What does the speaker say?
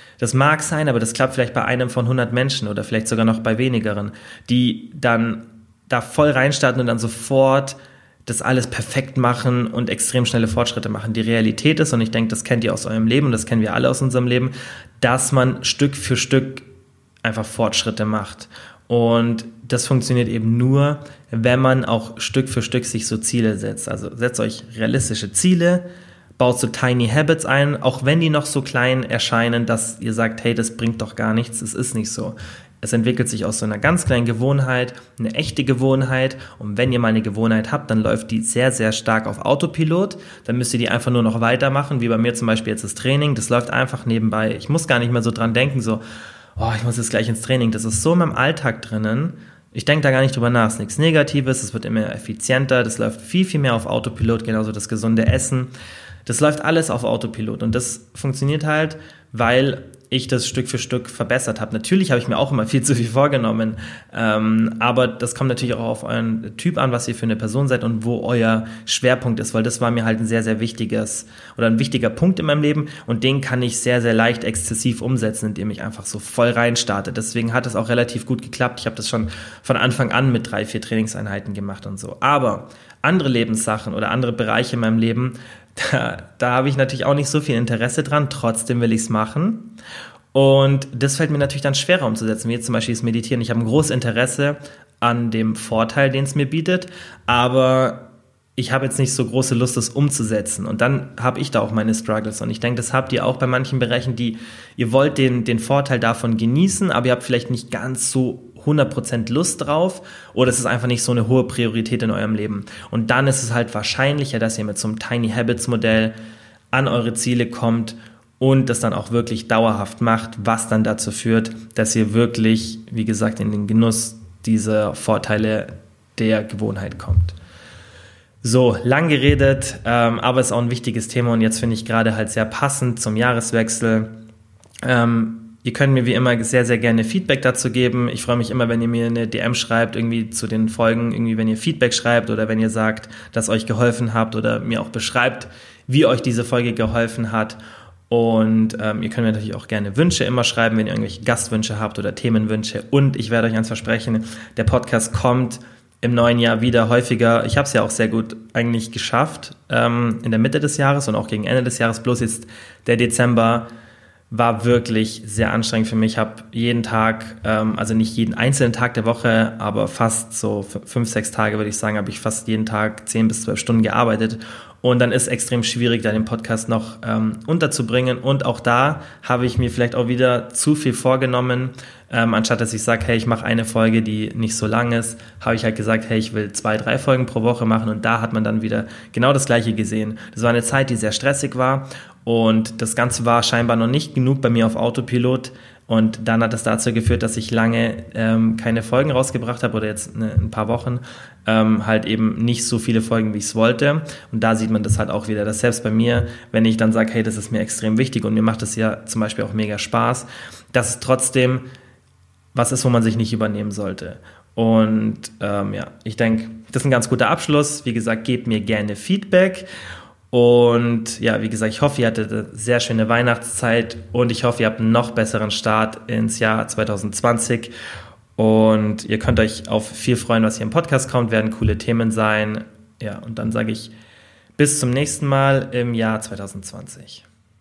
Das mag sein, aber das klappt vielleicht bei einem von 100 Menschen oder vielleicht sogar noch bei wenigeren, die dann da voll reinstarten und dann sofort das alles perfekt machen und extrem schnelle Fortschritte machen. Die Realität ist, und ich denke, das kennt ihr aus eurem Leben und das kennen wir alle aus unserem Leben, dass man Stück für Stück einfach Fortschritte macht. Und das funktioniert eben nur, wenn man auch Stück für Stück sich so Ziele setzt. Also setzt euch realistische Ziele, baut so Tiny Habits ein, auch wenn die noch so klein erscheinen, dass ihr sagt, hey, das bringt doch gar nichts, es ist nicht so. Es entwickelt sich aus so einer ganz kleinen Gewohnheit, eine echte Gewohnheit. Und wenn ihr mal eine Gewohnheit habt, dann läuft die sehr, sehr stark auf Autopilot. Dann müsst ihr die einfach nur noch weitermachen, wie bei mir zum Beispiel jetzt das Training. Das läuft einfach nebenbei. Ich muss gar nicht mehr so dran denken, so, oh, ich muss jetzt gleich ins Training. Das ist so in meinem Alltag drinnen. Ich denke da gar nicht drüber nach. Es ist nichts Negatives, es wird immer effizienter, das läuft viel, viel mehr auf Autopilot, genauso das gesunde Essen. Das läuft alles auf Autopilot und das funktioniert halt, weil ich das Stück für Stück verbessert habe. Natürlich habe ich mir auch immer viel zu viel vorgenommen, ähm, aber das kommt natürlich auch auf euren Typ an, was ihr für eine Person seid und wo euer Schwerpunkt ist, weil das war mir halt ein sehr, sehr wichtiges oder ein wichtiger Punkt in meinem Leben und den kann ich sehr, sehr leicht exzessiv umsetzen, indem ich einfach so voll rein starte. Deswegen hat es auch relativ gut geklappt. Ich habe das schon von Anfang an mit drei, vier Trainingseinheiten gemacht und so. Aber andere Lebenssachen oder andere Bereiche in meinem Leben, da, da habe ich natürlich auch nicht so viel Interesse dran, trotzdem will ich es machen. Und das fällt mir natürlich dann schwerer umzusetzen, wie jetzt zum Beispiel das Meditieren. Ich habe ein großes Interesse an dem Vorteil, den es mir bietet, aber ich habe jetzt nicht so große Lust, das umzusetzen. Und dann habe ich da auch meine Struggles. Und ich denke, das habt ihr auch bei manchen Bereichen, die ihr wollt den, den Vorteil davon genießen, aber ihr habt vielleicht nicht ganz so 100% Lust drauf oder es ist einfach nicht so eine hohe Priorität in eurem Leben. Und dann ist es halt wahrscheinlicher, dass ihr mit so einem Tiny Habits Modell an eure Ziele kommt und das dann auch wirklich dauerhaft macht, was dann dazu führt, dass ihr wirklich, wie gesagt, in den Genuss dieser Vorteile der Gewohnheit kommt. So, lang geredet, ähm, aber es ist auch ein wichtiges Thema und jetzt finde ich gerade halt sehr passend zum Jahreswechsel. Ähm, Ihr könnt mir wie immer sehr, sehr gerne Feedback dazu geben. Ich freue mich immer, wenn ihr mir eine DM schreibt, irgendwie zu den Folgen, irgendwie wenn ihr Feedback schreibt oder wenn ihr sagt, dass euch geholfen habt oder mir auch beschreibt, wie euch diese Folge geholfen hat. Und ähm, ihr könnt mir natürlich auch gerne Wünsche immer schreiben, wenn ihr irgendwelche Gastwünsche habt oder Themenwünsche. Und ich werde euch eins versprechen, der Podcast kommt im neuen Jahr wieder häufiger. Ich habe es ja auch sehr gut eigentlich geschafft ähm, in der Mitte des Jahres und auch gegen Ende des Jahres. Bloß jetzt der Dezember war wirklich sehr anstrengend für mich. Ich habe jeden Tag, ähm, also nicht jeden einzelnen Tag der Woche, aber fast so fünf, sechs Tage würde ich sagen, habe ich fast jeden Tag zehn bis zwölf Stunden gearbeitet. Und dann ist es extrem schwierig, da den Podcast noch ähm, unterzubringen. Und auch da habe ich mir vielleicht auch wieder zu viel vorgenommen. Ähm, anstatt dass ich sage, hey, ich mache eine Folge, die nicht so lang ist, habe ich halt gesagt, hey, ich will zwei, drei Folgen pro Woche machen. Und da hat man dann wieder genau das Gleiche gesehen. Das war eine Zeit, die sehr stressig war. Und das Ganze war scheinbar noch nicht genug bei mir auf Autopilot. Und dann hat das dazu geführt, dass ich lange ähm, keine Folgen rausgebracht habe oder jetzt eine, ein paar Wochen ähm, halt eben nicht so viele Folgen, wie ich es wollte. Und da sieht man das halt auch wieder, dass selbst bei mir, wenn ich dann sage, hey, das ist mir extrem wichtig und mir macht das ja zum Beispiel auch mega Spaß, dass es trotzdem was ist, wo man sich nicht übernehmen sollte. Und ähm, ja, ich denke, das ist ein ganz guter Abschluss. Wie gesagt, gebt mir gerne Feedback. Und ja, wie gesagt, ich hoffe, ihr hattet eine sehr schöne Weihnachtszeit und ich hoffe, ihr habt einen noch besseren Start ins Jahr 2020. Und ihr könnt euch auf viel freuen, was hier im Podcast kommt, werden coole Themen sein. Ja, und dann sage ich bis zum nächsten Mal im Jahr 2020.